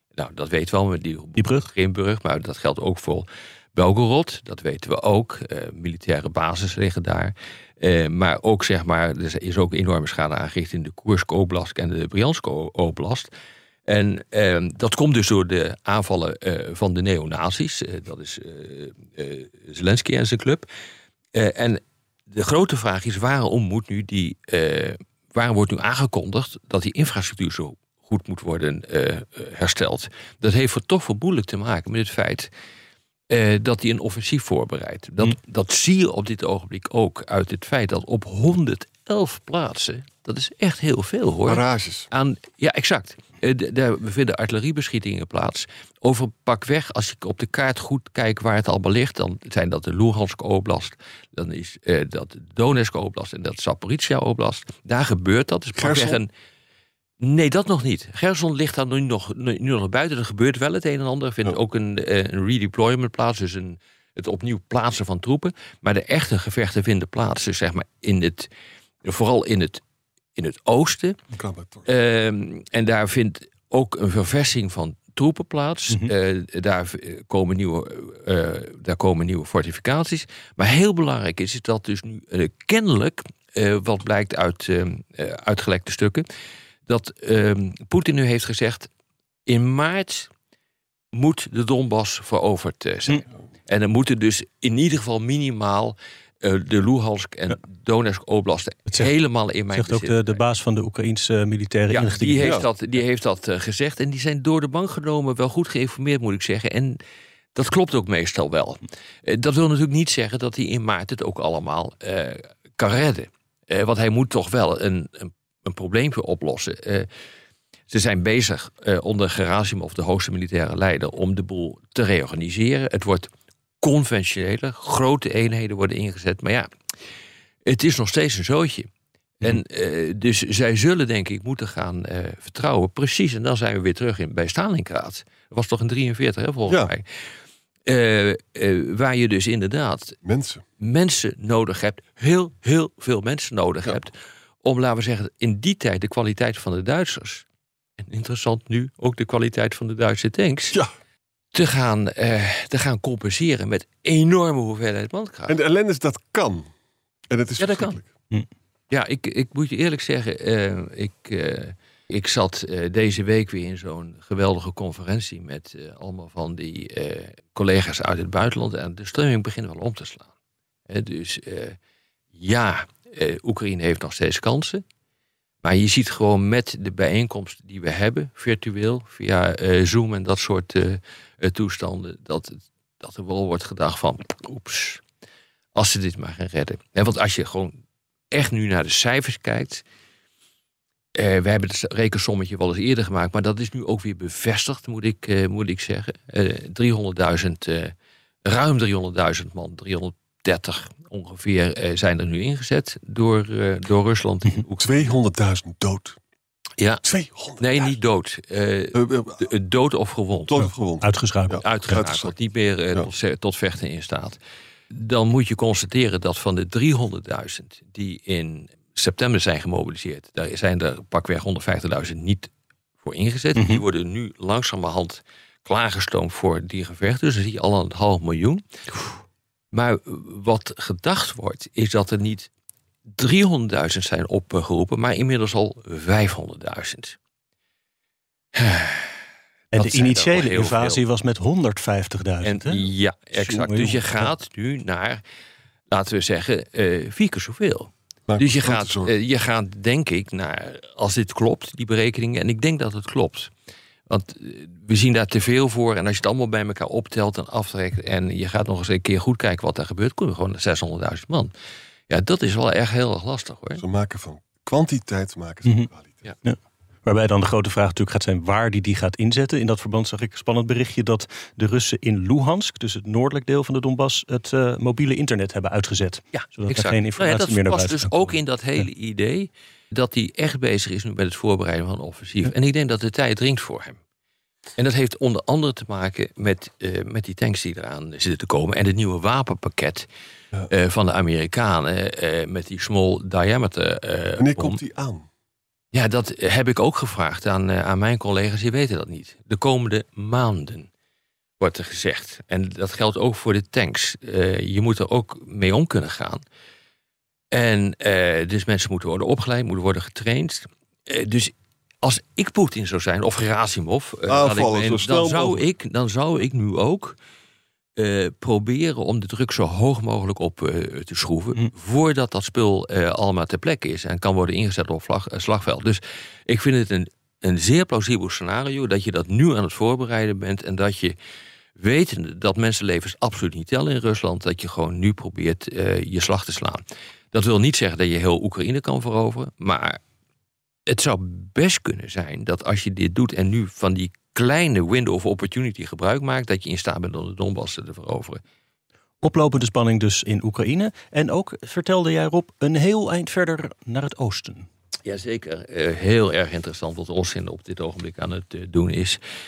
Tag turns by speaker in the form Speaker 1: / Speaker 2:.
Speaker 1: Nou, dat weten we met die,
Speaker 2: Die brug.
Speaker 1: Krimbrug, maar dat geldt ook voor Belgorod. Dat weten we ook. Eh, militaire bases liggen daar. Maar ook zeg maar, er is ook enorme schade aangericht in de Koersk Oblast en de Briansk Oblast. En eh, dat komt dus door de aanvallen van de neonazis. Dat is Zelensky en zijn club. En de grote vraag is: waarom moet nu die, eh, waarom wordt nu aangekondigd dat die infrastructuur zo goed moet worden eh, hersteld? Dat heeft toch vermoedelijk te maken met het feit eh, dat hij een offensief voorbereidt. Dat,
Speaker 2: Hm.
Speaker 1: dat zie je op dit ogenblik ook uit het feit dat op 111 plaatsen, dat is echt heel veel hoor.
Speaker 3: Barrages.
Speaker 1: Aan, ja, exact. D- Daar vinden artilleriebeschietingen plaats. Over pakweg, als ik op de kaart goed kijk waar het allemaal ligt, dan zijn dat de Luhansk Oblast, dan is eh, dat de Donetsk Oblast en dat Zaporizhia Oblast. Daar gebeurt dat. Dus pakweg een. Nee, dat nog niet. Gerson ligt daar nu nog, nu nog buiten. Er gebeurt wel het een en ander. Er vindt
Speaker 3: Oh.
Speaker 1: ook een, eh, een redeployment plaats, dus een, het opnieuw plaatsen van troepen. Maar de echte gevechten vinden plaats, dus zeg maar in het, vooral in het, in het oosten. Ehm, en daar vindt ook een verversing van troepen plaats.
Speaker 2: Mhm.
Speaker 1: Eh, daar, eh, komen nieuwe, daar komen nieuwe fortificaties. Maar heel belangrijk is, is dat dus nu kennelijk, wat blijkt uit ehm, eh, uitgelekte stukken, dat ehm, Poetin nu heeft gezegd: in maart moet de Donbass veroverd eh, zijn. En dan moeten dus in ieder geval minimaal eh, de Luhansk en Donetsk oblasten
Speaker 2: zegt-
Speaker 1: helemaal in mijn
Speaker 2: Zegt ook de, de baas van de Oekraïnse militaire
Speaker 1: Ja, die heeft,
Speaker 3: Ja.
Speaker 1: dat, die heeft dat eh, gezegd. En die zijn door de bank genomen wel goed geïnformeerd, moet ik zeggen. En dat klopt ook meestal wel. Eh, dat wil natuurlijk niet zeggen dat hij in maart het ook allemaal eh, kan redden. Eh, want hij moet toch wel een, een, een probleempje oplossen. Eh, ze zijn bezig eh, onder Gerasimov, de hoogste militaire leider, om de boel te reorganiseren. Het wordt conventioneler, grote eenheden worden ingezet. Maar ja, het is nog steeds een zootje. En eh, dus zij zullen denk ik moeten gaan vertrouwen. Precies, en dan zijn we weer terug in, bij Stalingrad. Dat was toch een 43, hè, volgens
Speaker 3: Ja.
Speaker 1: mij. Waar je dus inderdaad
Speaker 3: Mensen.
Speaker 1: mensen nodig hebt, heel, heel veel mensen nodig
Speaker 3: Ja.
Speaker 1: hebt, om, laten we zeggen, in die tijd de kwaliteit van de Duitsers, en interessant nu ook de kwaliteit van de Duitse tanks,
Speaker 3: Ja.
Speaker 1: te, gaan, eh, te gaan compenseren met enorme hoeveelheid mankracht.
Speaker 3: En de ellende is dat kan. En het is
Speaker 1: Ja, dat kan.
Speaker 3: verschrikkelijk.
Speaker 1: Ja, ik, ik moet je eerlijk zeggen, eh, ik, eh, ik zat eh, deze week weer in zo'n geweldige conferentie met eh, allemaal van die eh, collega's uit het buitenland. En de stroming begint wel om te slaan. Hè, dus eh, ja, eh, Oekraïne heeft nog steeds kansen. Maar je ziet gewoon met de bijeenkomsten die we hebben, virtueel, via eh, Zoom en dat soort eh, eh, toestanden, dat, dat er wel wordt gedacht van, oeps, als ze dit maar gaan redden. En want als je gewoon echt nu naar de cijfers kijkt. eh, we hebben het rekensommetje wel eens eerder gemaakt, maar dat is nu ook weer bevestigd, moet ik, eh, moet ik zeggen. Eh 300.000, eh, ruim 300.000 man, 330 ongeveer, eh, zijn er nu ingezet door, eh, door Rusland. in Oekraïne.
Speaker 3: 200.000 dood.
Speaker 1: Ja,
Speaker 3: 200.
Speaker 1: nee, niet dood. Eh, dood of gewond.
Speaker 3: Dood of gewond.
Speaker 2: Uitgeschakeld.
Speaker 3: Ja.
Speaker 1: wat niet meer
Speaker 3: Ja.
Speaker 1: tot, ze- tot vechten in staat. Dan moet je constateren dat van de 300.000 die in september zijn gemobiliseerd, daar zijn er pakweg 150.000 niet voor ingezet.
Speaker 2: Mhm.
Speaker 1: Die worden nu langzamerhand klaargestoomd voor die gevechten. Dus dan zie je al een half miljoen. Maar wat gedacht wordt, is dat er niet 300.000 zijn opgeroepen, maar inmiddels al 500.000.
Speaker 2: En de initiële invasie
Speaker 1: veel.
Speaker 2: was met 150.000.
Speaker 1: En,
Speaker 2: hè?
Speaker 1: ja, exact. Dus je gaat nu naar, laten we zeggen, eh, vier keer zoveel. Dus je gaat, eh, je gaat, denk ik, naar, als dit klopt, die berekeningen, en ik denk dat het klopt. Want eh, we zien daar te veel voor. En als je het allemaal bij elkaar optelt en aftrekt. en je gaat nog eens een keer goed kijken wat er gebeurt. kom je gewoon naar 600.000 man. Ja, dat is wel echt heel erg lastig hoor.
Speaker 3: Ze maken van kwantiteit maken ze
Speaker 2: Mhm.
Speaker 3: kwaliteit.
Speaker 2: Waarbij dan de grote vraag natuurlijk gaat zijn waar die die gaat inzetten. In dat verband zag ik een spannend berichtje dat de Russen in Luhansk, dus het noordelijk deel van de Donbass, het eh, mobiele internet hebben uitgezet.
Speaker 1: Ja,
Speaker 2: Zodat er
Speaker 1: exact.
Speaker 2: geen informatie
Speaker 1: Nou ja, dat
Speaker 2: meer naar
Speaker 1: past
Speaker 2: buiten
Speaker 1: dus ook in dat hele idee dat hij echt bezig is nu met het voorbereiden van een offensief. En ik denk dat de tijd dringt voor hem. En dat heeft onder andere te maken met, eh, met die tanks die eraan zitten te komen. En het nieuwe wapenpakket
Speaker 3: Ja.
Speaker 1: eh, van de Amerikanen. eh, met die small diameter.
Speaker 3: Wanneer komt die aan?
Speaker 1: Ja, dat heb ik ook gevraagd aan, aan mijn collega's. Die weten dat niet. De komende maanden wordt er gezegd. En dat geldt ook voor de tanks. Je moet er ook mee om kunnen gaan. En eh, dus mensen moeten worden opgeleid, moeten worden getraind. Eh, dus als ik Poetin zou zijn, of Gerasimov, had ik
Speaker 3: zo
Speaker 1: dan, zou
Speaker 3: mogelijk.
Speaker 1: ik, dan zou ik nu ook proberen om de druk zo hoog mogelijk op te schroeven.
Speaker 2: Hm.
Speaker 1: Voordat dat spul allemaal ter plekke is en kan worden ingezet op vlag, slagveld. Dus ik vind het een, een zeer plausibel scenario dat je dat nu aan het voorbereiden bent en dat je wetende dat mensenlevens absoluut niet tellen in Rusland, dat je gewoon nu probeert je slag te slaan. Dat wil niet zeggen dat je heel Oekraïne kan veroveren, maar het zou best kunnen zijn dat als je dit doet en nu van die kleine window of opportunity gebruik maakt, dat je in staat bent om de Donbass te veroveren.
Speaker 2: Oplopende spanning dus in Oekraïne. En ook, vertelde jij Rob, een heel eind verder naar het oosten.
Speaker 1: Jazeker, eh, heel erg interessant wat Austin op dit ogenblik aan het eh, doen is.